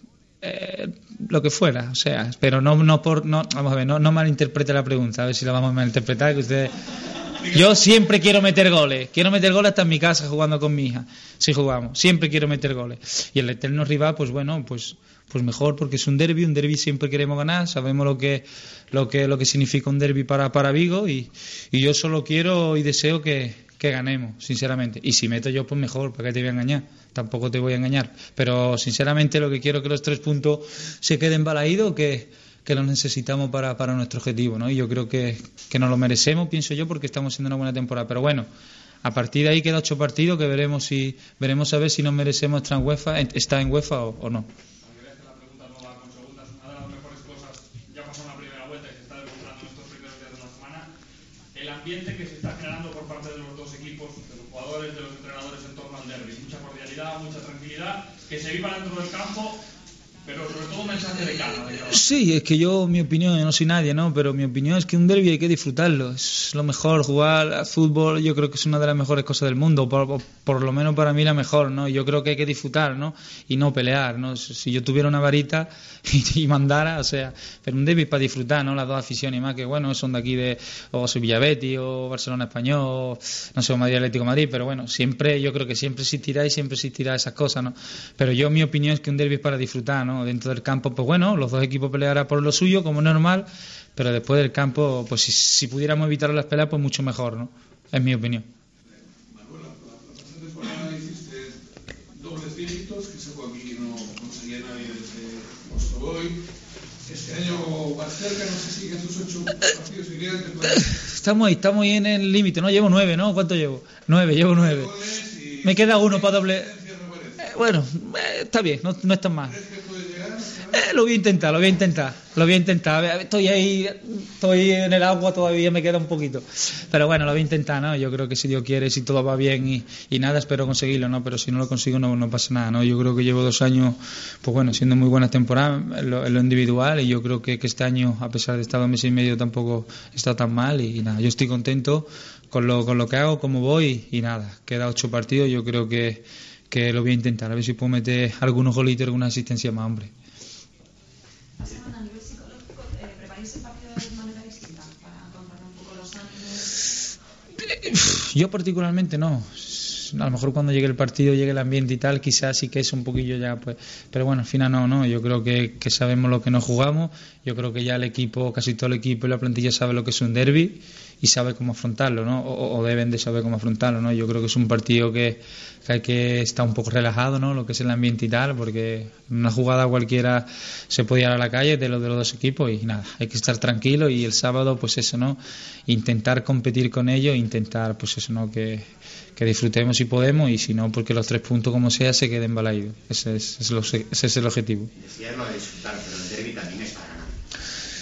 eh, lo que fuera, o sea, pero no, no por, no, vamos a ver, no, malinterprete la pregunta, a ver si la vamos a malinterpretar, que ustedes... Yo siempre quiero meter goles, quiero meter goles hasta en mi casa jugando con mi hija, si jugamos, siempre quiero meter goles. Y el eterno rival, pues bueno, pues pues mejor porque es un derby, un derby siempre queremos ganar, sabemos lo que lo que lo que significa un derby para, para Vigo y, y yo solo quiero y deseo que, que ganemos, sinceramente. Y si meto yo, pues mejor, ¿para qué te voy a engañar? Tampoco te voy a engañar. Pero sinceramente lo que quiero es que los tres puntos se queden balaídos, que, que los necesitamos para, para nuestro objetivo, ¿no? Y yo creo que, que nos lo merecemos, pienso yo, porque estamos haciendo una buena temporada. Pero bueno, a partir de ahí queda ocho partidos que veremos si veremos a ver si nos merecemos estar en UEFA, estar en UEFA o, o no. Está el ambiente que se está generando por parte de los dos equipos, de los jugadores, de los entrenadores en torno al derby. Cordialidad, mucha tranquilidad, que se viva dentro del campo, pero sobre todo mensaje de calma. Sí, es que yo, mi opinión, yo no soy nadie, ¿no? Pero mi opinión es que un derby hay que disfrutarlo. Es lo mejor, jugar al fútbol, yo creo que es una de las mejores cosas del mundo, por, lo menos para mí la mejor, ¿no? Yo creo que hay que disfrutar, ¿no? Y no pelear, ¿no? Si yo tuviera una varita y, mandara, o sea, pero un derby para disfrutar, ¿no? Las dos aficiones, más que, bueno, son de aquí de, o Sevilla Betis, o Barcelona Español, no sé, o Madrid Atlético Madrid, pero bueno, siempre, yo creo que siempre existirá y siempre existirá esas cosas, ¿no? Pero yo, mi opinión es que un derby es para disfrutar, ¿no? Dentro del campo, pues bueno, los dos equipos pelearán por lo suyo, como es normal, pero después del campo, pues si, si pudiéramos evitar las peleas, pues mucho mejor, ¿no? Es mi opinión. Esta temporada hiciste dobles dígitos, que ese aquí no conseguía nadie desde Mostovoy. Este año vas cerca, no sé si en tus ocho partidos seguirían te puedes Estamos ahí, estamos ahí en el límite, ¿no? Llevo nueve, ¿no? ¿Cuánto llevo? Nueve, llevo nueve. Me queda uno para doble. Eh, bueno, eh, está bien, no, no es tan mal. Eh, lo voy a intentar, lo voy a intentar, lo voy a intentar. Estoy ahí, estoy en el agua todavía, me queda un poquito. Pero bueno, lo voy a intentar, ¿no? Yo creo que si Dios quiere, si todo va bien y, y nada, espero conseguirlo, ¿no? Pero si no lo consigo, no, no pasa nada, ¿no? Yo creo que llevo dos años, pues bueno, siendo muy buenas temporadas en lo, en lo individual y yo creo que, que este año, a pesar de estar dos meses y medio, tampoco está tan mal y, nada, yo estoy contento con lo, con lo que hago, cómo voy y nada, queda ocho partidos, yo creo que, que lo voy a intentar, a ver si puedo meter algunos golitos, alguna asistencia más, hombre. Eh, ¿preparáis el partido de manera distinta para controlar un poco los ánimos? Yo particularmente no. A lo mejor cuando llegue el partido, llegue el ambiente y tal, quizás sí que es un poquillo ya, pues. Pero bueno, al final no, no. Yo creo que, que sabemos lo que nos jugamos. Yo creo que ya el equipo, casi todo el equipo y la plantilla sabe lo que es un derby y sabe cómo afrontarlo, ¿no? O, deben de saber cómo afrontarlo, ¿no? Yo creo que es un partido que, hay que estar un poco relajado, ¿no? Lo que es el ambiente y tal, porque una jugada cualquiera se puede ir a la calle de los de los dos equipos y nada, hay que estar tranquilo y el sábado, pues eso, ¿no? Intentar competir con ellos, intentar, pues eso, ¿no? Que, que disfrutemos si podemos y si no, porque los tres puntos, como sea, se queden balaídos. Ese es, ese es el objetivo. Lo de disfrutar, pero el derby también es para ganar.